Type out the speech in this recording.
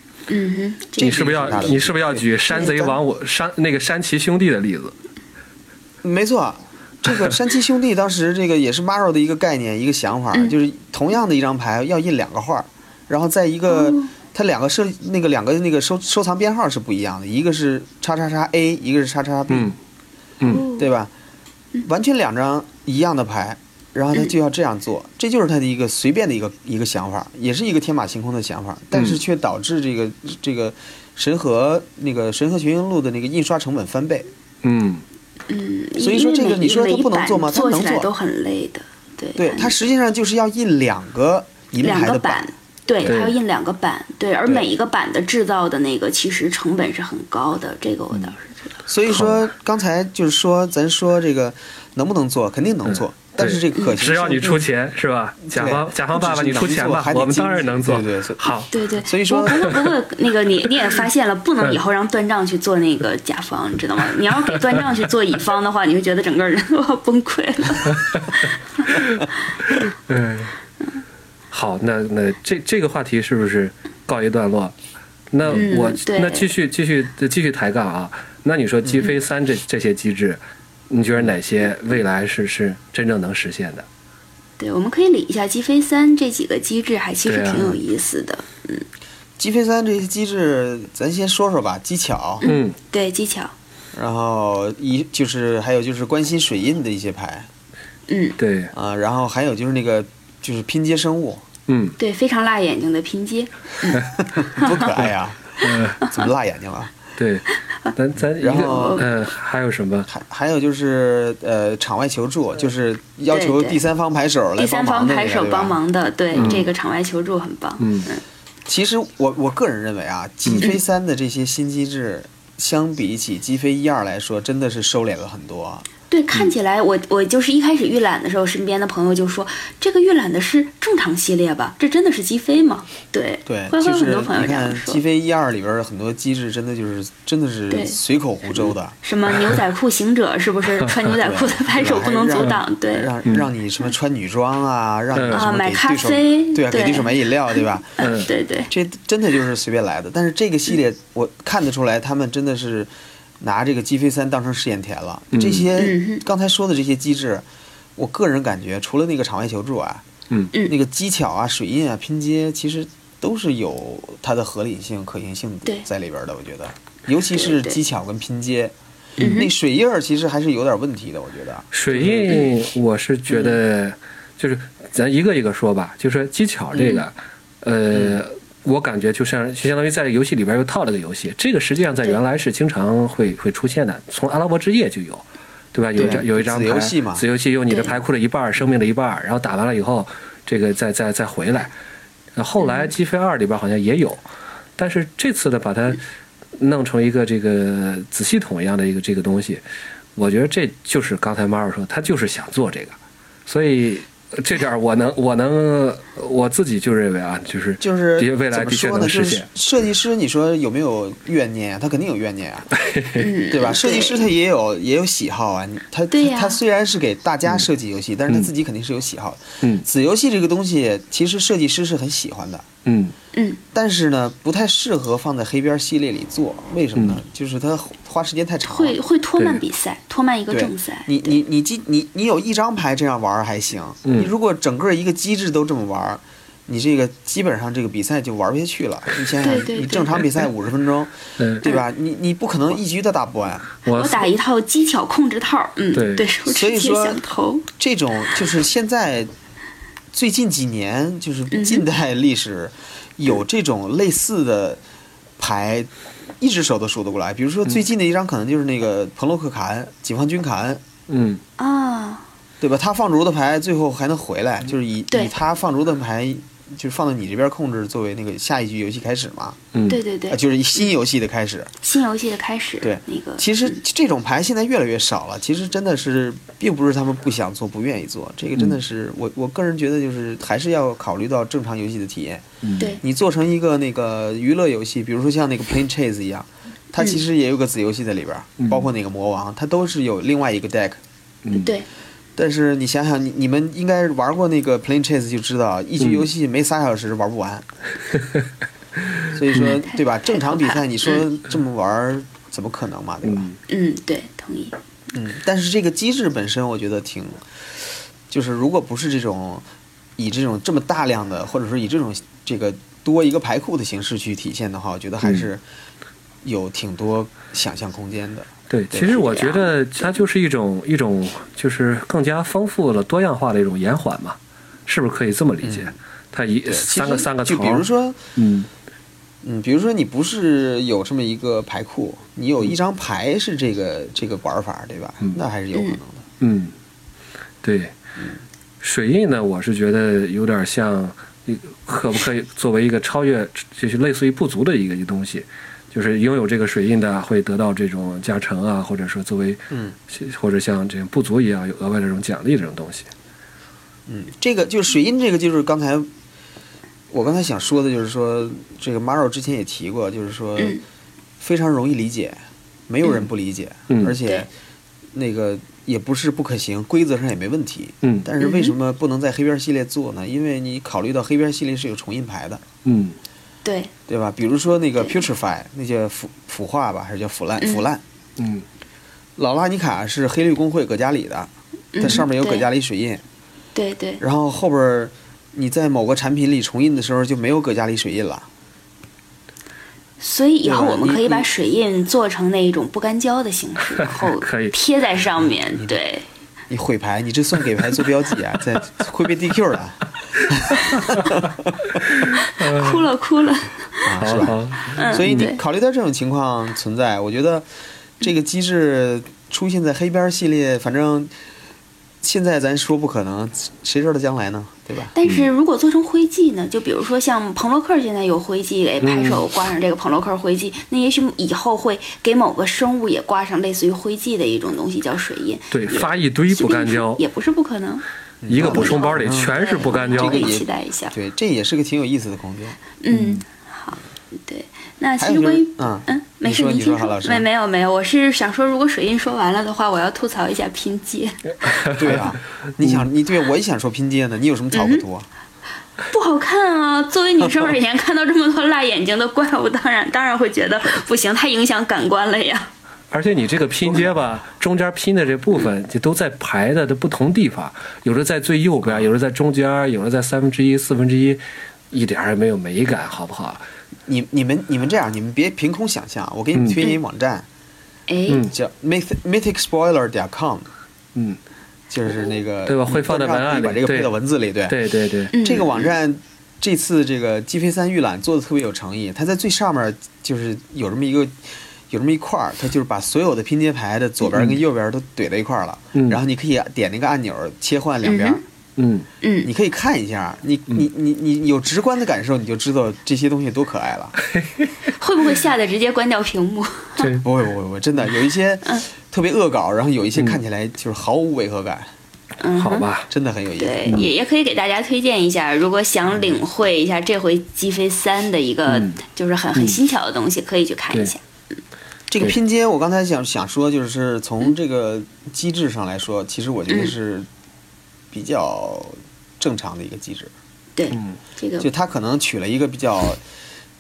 嗯哼，这你个是不是要这个你是不是要举山贼王我山那个山崎兄弟的例子？没错，这个山崎兄弟当时这个也是 Maro 的一个概念，一个想法，就是同样的一张牌要印两个画儿，然后在一个、它两个设那个两个那个收收藏编号是不一样的，一个是叉叉叉 A，一个是叉叉 B，、嗯嗯对吧？完全两张一样的牌，然后他就要这样做，这就是他的一个随便的一个一个想法，也是一个天马行空的想嗯法，但是却导致这个这个神河那个神河群英录的那个印刷成本翻倍。嗯，所以说这个你说它它不能做吗它做能起来做都很累的，对对，它实际上就是要印两个银两牌个的版。对，对它要印两个版，对，而对每一个版的制造的那个其实成本是很高的，这个我倒是知道。所以说刚才就是说咱说这个能不能做，肯定能做，但是这个可嗯行只要你性出钱是吧？甲方甲方爸爸，你出钱吧，我们当然能做。对对对好，对对，所以说不过不过不过那个你你也发现了，不能以后让断账去做那个甲方，你知 道吗？你要是给断账去做乙方的话，你会觉得整个人都要崩溃了。 嗯，好，那那这这个话题是不是告一段落？那嗯我、对嗯那继续继续继续抬杠啊！那你说击飞三这、这些机制，你觉得哪些未来是是真正能实现的？对，我们可以理一下击飞三这几个机制，还其实对啊挺有意思的。 G 飞三这些机制，咱先说说吧，技巧，嗯对，技巧，然后一就是还有就是关心水印的一些牌嗯，对，啊、然后还有就是那个就是拼接生物， 嗯，对，非常辣眼睛的拼接。多可爱呀、嗯 怎么辣眼睛了？ 对，咱咱一然个后呃还有什么？还还有就是呃场外求助，就是要求对对第三方牌手来第三帮忙方的那个，拍手对吧嗯帮忙的，对这个场外求助很棒。嗯其实我我个人认为嗯啊，击飞三的这些新机制，相比起击飞一二来说，真的是收敛了很多啊。对，看起来我我就是一开始预览的时候，身边的朋友就说，这个预览的是正常系列吧？这真的是击飞吗？对，对，会会就有是很多朋友你这样看说击。飞一二里边很多机制，真的就是真的是对随口胡诌的，什 么牛仔裤行者是不是穿牛仔裤的拍呃手不能阻挡？对，啊嗯让让你什么穿女装啊，让嗯你什啊么买给咖对手啡对啊，给对对手买饮料，对吧？ 嗯对对嗯这真的就是随便来的。但是这个系列我看得出来，他们真的是拿这个击飞三当成试验田了。这些嗯刚才说的这些机制，我个人感觉除了那个场外求助啊，嗯嗯那个技巧啊、水印啊、拼接，其实都是有它的合理性、可行性对在里边的。我觉得，尤其对是对技巧跟拼接，嗯那哼，水印儿其实还是有点问题的。我觉得，水印，我是觉得嗯就是咱一个一个说吧，就说技巧这个，嗯呃，我感觉就像就相当于在游戏里边又套了个游戏，这个实际上在对原来是经常会会出现的，从阿拉伯之夜就有。对吧？有一张对有一张子牌，游戏嘛子游戏用你的对牌库的一半儿，生命的一半儿，然后打完了以后，这个再再再回来。然后后嗯来《击飞二》里边好像也有，但是这次呢，把嗯它弄成一个这个子系统一啊样的一个这个东西，我觉得这就是刚才马尔说，他就是想做这个，所以呃这点儿我能我能我自己就认为啊，就是就是的确未来怎的么确说呢？能就实是现，设计师，你说有没有怨念啊？他肯定有怨念 啊。嗯对吧？设计师他也有也有喜好啊，你他对呀他他虽然是给大家设计游戏，但是他自己肯定是有喜好的。嗯子游戏这个东西，其实设计师是很喜欢的，嗯嗯但是呢，不太适合放在黑边系列里做。为什么呢？嗯就是它花时间太长会了。会拖慢对比赛，拖慢一个对正赛，。你你你机你你有一张牌这样玩儿还行，嗯你如果整个一个机制都这么玩儿，你这个基本上这个比赛就玩不下去了。你想想对，对你对正常比赛五十分钟，嗯，对吧？你你不可能一局都打不完。我我打一套技巧控制套，嗯，对对手所直以接说想投，这种就是现在最近几年，嗯就是近代历史有这种类似的牌，一只手都数得过来。比如嗯说最近的一张可能就是那个彭洛克卡恩解放军卡恩，嗯啊，对吧？他放逐的牌最后还能回来，就是以对以他放逐的牌。就是放到你这边控制，作为那个下一局游戏开始嘛，嗯对对对呃，就是新游戏的开始。新游戏的开始，对那个其实嗯这种牌现在越来越少了，其实真的是并不是他们不想做、不愿意做，这个嗯真的是我我个人觉得就是还是要考虑到正常游戏的体验。嗯对你做成一个那个娱乐游戏，比如说像那个 Plane Chase 一样，它嗯其实也有个子游戏在里边儿，嗯包括那个魔王，它都是有另外一个 deck。嗯对，但是你想想，你你们应该玩过那个 Plane Chase 就知嗯道，一局游戏没仨小时玩不完。所以说，对吧？正常比赛你说这么玩儿，怎么可能嘛，对吧？嗯嗯，对，同意，嗯，但是这个机制本身，我觉得挺，就是如果不是这种以这种这么大量的，或者说以这种这个多一个牌库的形式去体现的话，我觉得还嗯是有挺多想象空间的。对，其实我觉得它就是一种一种，就是更加丰富了、多样化的一种延缓嘛，是不是可以这么理解？它一嗯对，三个其实三个头就儿，比如说，嗯，嗯，比如说你不是有这么一个牌库，你有一张牌是这个这个玩法，对吧？嗯那还是有可能的。嗯，对，水印呢，我是觉得有点像，一可不可以作为一个超越， 就是类似于不足的一个一个东西，就是拥有这个水印的会得到这种加成啊，或者说作为，嗯，或者像这样不足一样有额外的这种奖励这种东西，嗯，这个就是水印，这个就是刚才我刚才想说的，就是说这个 Maro 之前也提过，就是说嗯非常容易理解，没有人不理解，嗯而且对那个也不是不可行，规则上也没问题。嗯但是为什么不能在黑边系列做呢？因为你考虑到黑边系列是有重印牌的，嗯对，对吧？比如说那个对 Putrefy，那叫腐腐化吧，还是叫腐烂？嗯腐烂。嗯老拉尼卡是黑绿工会葛加里的，它嗯上面有葛对加里水印，对对然后后边儿你在某个产品里重印的时候就没有葛加里水印了。所以以后对吧我们你可以把你水印做成那一种不干胶的形 式，然后可以贴在上 面。对，你毁牌，你这算给牌做标记 啊，在会被 DQ 的啊，嗯哭了哭了。啊是好吧？好，嗯，所以你对考虑到这种情况存在，我觉得这个机制出现在黑边系列，反正现在咱说不可能，谁知道将来呢？对吧？但是如果做成徽记呢？就比如说像彭洛克现在有徽记，给拍嗯手挂上这个彭洛克徽记，那也许以后会给某个生物也挂上类似于徽记的一种东西，叫水印。对，也发一堆不干胶，也不是不可能。嗯一个补充包里全是不干胶对可这个以也期待一下。对，这也是个挺有意思的 空间。嗯，好，对。那还其实有就关是于，嗯嗯，没你事，说您你说听韩老师没没有没有，我是想说，如果水印说完了的话，我要吐槽一下拼接，对啊，你想，你对我也想说拼接呢，你有什么嗯槽可吐啊？不好看啊！作为女生而言，看到这么多辣眼睛的怪物，当然当然会觉得不行，太影响感官了呀。而且你这个拼接吧，中间拼的这部分就都在排的的不同地方，有的在最右边，嗯有的在中间，有的在三分之一、四分之一，一点儿也没有美感，好不好？你你们你们这样，你们别凭空想象，啊我给你推荐一网站，哎，嗯叫 myth mythic spoiler 点 com，嗯，就是那个对吧会放在文案里你把这个对配到文字里，对对对对，嗯这个网站这次这个 G 飞三预览做的特别有诚意，它在最上面就是有这么一个有这么一块儿，它就是把所有的拼接牌的左边跟右边都怼到一块儿了，嗯然后你可以点那个按钮切换两边，嗯哼嗯，嗯，你可以看一下，你你你你有直观的感受，你就知道这些东西多可爱了。嗯会不会吓得直接关掉屏幕？对，不会不会不会，真的有一些嗯特别恶搞，然后有一些看起来就是毫无违和感，嗯，好。吧，真的很有意思。对，也也可以给大家推荐一下，如果想领会一下这回《击飞三》的一个嗯就是很很新巧的东西，可以去看一下。这个对拼接，我刚才想想说，就是从这个机制上来说，其实我觉得嗯是比较正常的一个机制，对，嗯这个就它可能取了一个比较